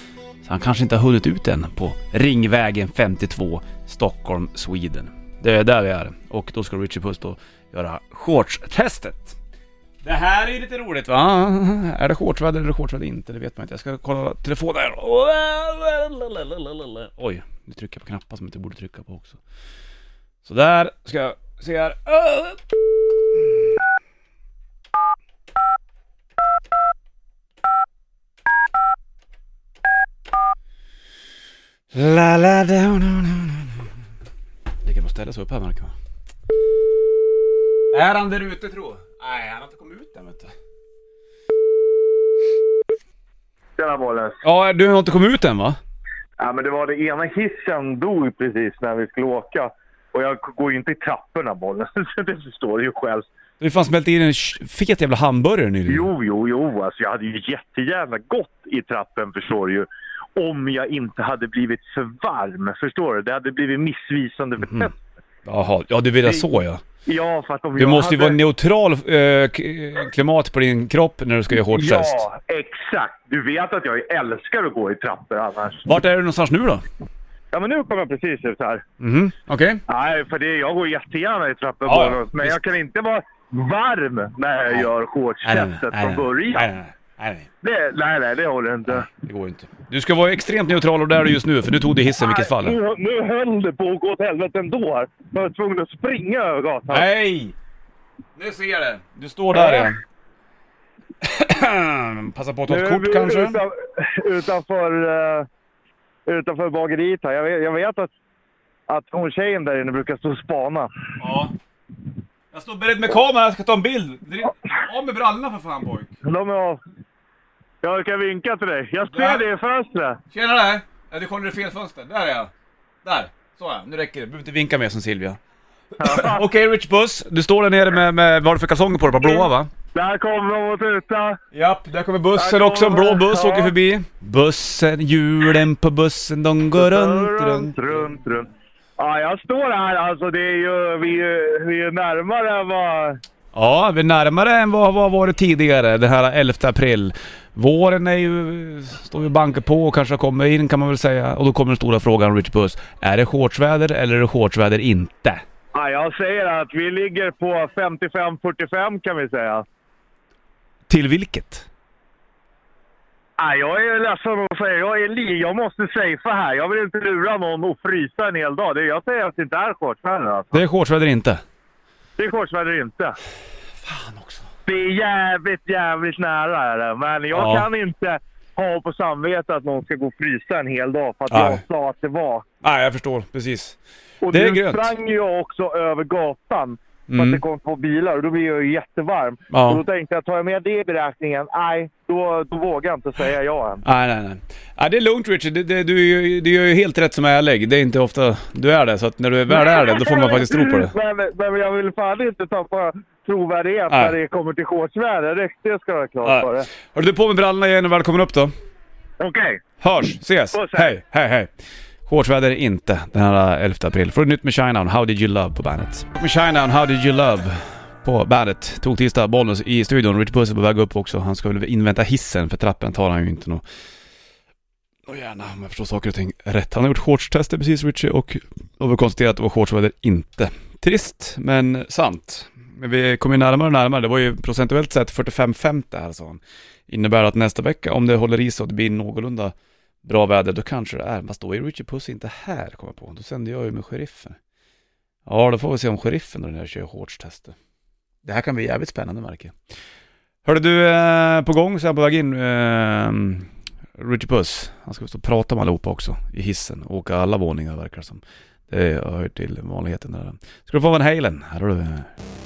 Så han kanske inte har hunnit ut än på Ringvägen 52, Stockholm, Sweden. Det är där vi är och då ska Richie Puss då göra shortstestet. Det här är ju lite roligt va? Är det shortsväder eller shortsväder inte? Det vet man inte. Jag ska kolla telefonen här. Oj, nu trycker jag på knappar som jag inte borde trycka på också. Så där ska jag se här. La la da, da, da, da. Det kan man ställa sig upp här märker man. Är han där ute tro? Nej, han har inte kommit ut än vet du. Tjena Bollens. Ja, du har inte kommit ut än va? Ja, men det var det ena hissen dog precis när vi skulle åka. Och jag k- går ju inte i trapporna Bollens. det förstår du ju själv. Du har fan smält in en sh- fet jävla hamburgare nyligen. Jo, jo, jo. Alltså, jag hade ju jättegärna gått i trappen förstår du ju. Om jag inte hade blivit för varm. Förstår du? Det hade blivit missvisande Mhm. för tätt. Jaha, ja du vill jag så ja. Ja, för att om Du jag måste ju hade... vara neutral eh, k- klimat på din kropp när du ska göra shortstest. Ja, exakt. Du vet att jag älskar att gå i trappor annars. Vart är du någonstans nu då? Ja, men nu kom jag precis ut här. Mhm, okej. Nej, för det, jag går jättegärna i trappor Ja, bara, men visst. jag kan inte vara varm när jag gör shortstestet från början. Nej, nej, nej, nej. Det, nej, nej, det håller inte. Det går ju inte. Du ska vara extremt neutral och där är du just nu för du tog dig hissen i vilket fall. Nu, nu höll det på att gå åt helvete ändå här. Jag var tvungen att springa över gatan. Nej! Nu ser jag det. Du står där ja. Passa på att ta ett kort kanske? Utan, utanför, eh, utanför bageriet här. Jag vet, jag vet att, att hon tjejen där inne brukar stå och spana. Ja. Jag står beredd med kameran, jag ska ta en bild. Dri- Av med brallorna för fan pojk. De är av. Jag kan vinka till dig. Jag Där. ser dig i fönstret. Tjena där! Ja, du kollade i fel fönster. Där är jag. Där. Så ja, nu räcker det. Du behöver inte vinka mer som Silvia. Okej Rich Buss, du står där nere med, med vad har du för kalsonger på dig? Bara blåa va? Där kommer de och tutar. Japp, där kommer bussen Där också. En blå kommer- buss ja. åker förbi. Bussen, hjulen på bussen, de går runt, runt. runt, runt. Ja, jag står här alltså. Det är ju, vi, är ju- vi är ju närmare än vad... Ja, vi är närmare än vad vad var det tidigare, den här 11 april. Våren är ju, står ju och bankar på och kanske kommer in kan man väl säga. Och då kommer den stora frågan Rich Buss. Är det shortsväder eller är det shortsväder inte? Ja, jag säger att vi ligger på 55-45 kan vi säga. Till vilket? Nej, jag är ledsen att säga. Jag, är li- jag måste safea här. Jag vill inte lura någon och frysa en hel dag. Det, jag säger att det inte är shortsväder. Alltså. Det är shortsväder inte. Det är shortsväder inte. Fan också. Det är jävligt, jävligt nära är det. Men jag Ja. kan inte ha på samvetet att någon ska gå och frysa en hel dag för att Nej. jag sa att det var. Nej, jag förstår. Precis. Och Det är nu grönt. Mm. sprang jag också över gatan för att det kom två bilar och då blir jag ju jättevarm. Ja. Och då tänkte jag, tar jag med det i beräkningen? Nej, då, då vågar jag inte säga ja än. Nej, nej, nej. Ja, det är lugnt Richard. Det, det, du, är ju- du gör ju helt rätt som ärlig. Det är inte ofta du är det, så att när du väl är det, då får man faktiskt tro på det. Men, men jag vill fan inte tappa trovärdighet Nej. när det kommer till shortsväder. Det, det ska jag ha klart för Nej. dig. Hör du på med brallorna igen och välkommen upp då. Okej. Hörs, ses, Puss, hej. hej, hej, hej. Shortsväder är inte den här 11 april. Får du nytt med Shinedown, How Did You Love på bandet. Med Shinedown, How Did You Love på bandet. Tog tisdag, Bollnäs i studion. Rich Puss är på väg upp också. Han ska väl invänta hissen för trappen tar han ju inte nå. Och gärna om jag förstår saker och ting rätt. Han har gjort shortstester precis Richie och har väl konstaterat att det var shortsväder inte. Trist, men sant. Men vi kommer ju närmare och närmare. Det var ju procentuellt sett 45-50 här sa han. Innebär att nästa vecka, om det håller i sig och det blir någorlunda bra väder, då kanske det är. Fast då är Richie Puss inte här, kommer jag på. Då sänder jag ju med sheriffen. Ja, då får vi se om sheriffen då den här kör shortstester. Det här kan bli jävligt spännande märker jag. Hörde du, eh, på gång så här på väg in, eh, Richie Puss. Han ska stå och prata med allihopa också i hissen och åka alla våningar verkar det som. Det hör till vanligheten där. Ska du få Van Halen? Här har du eh,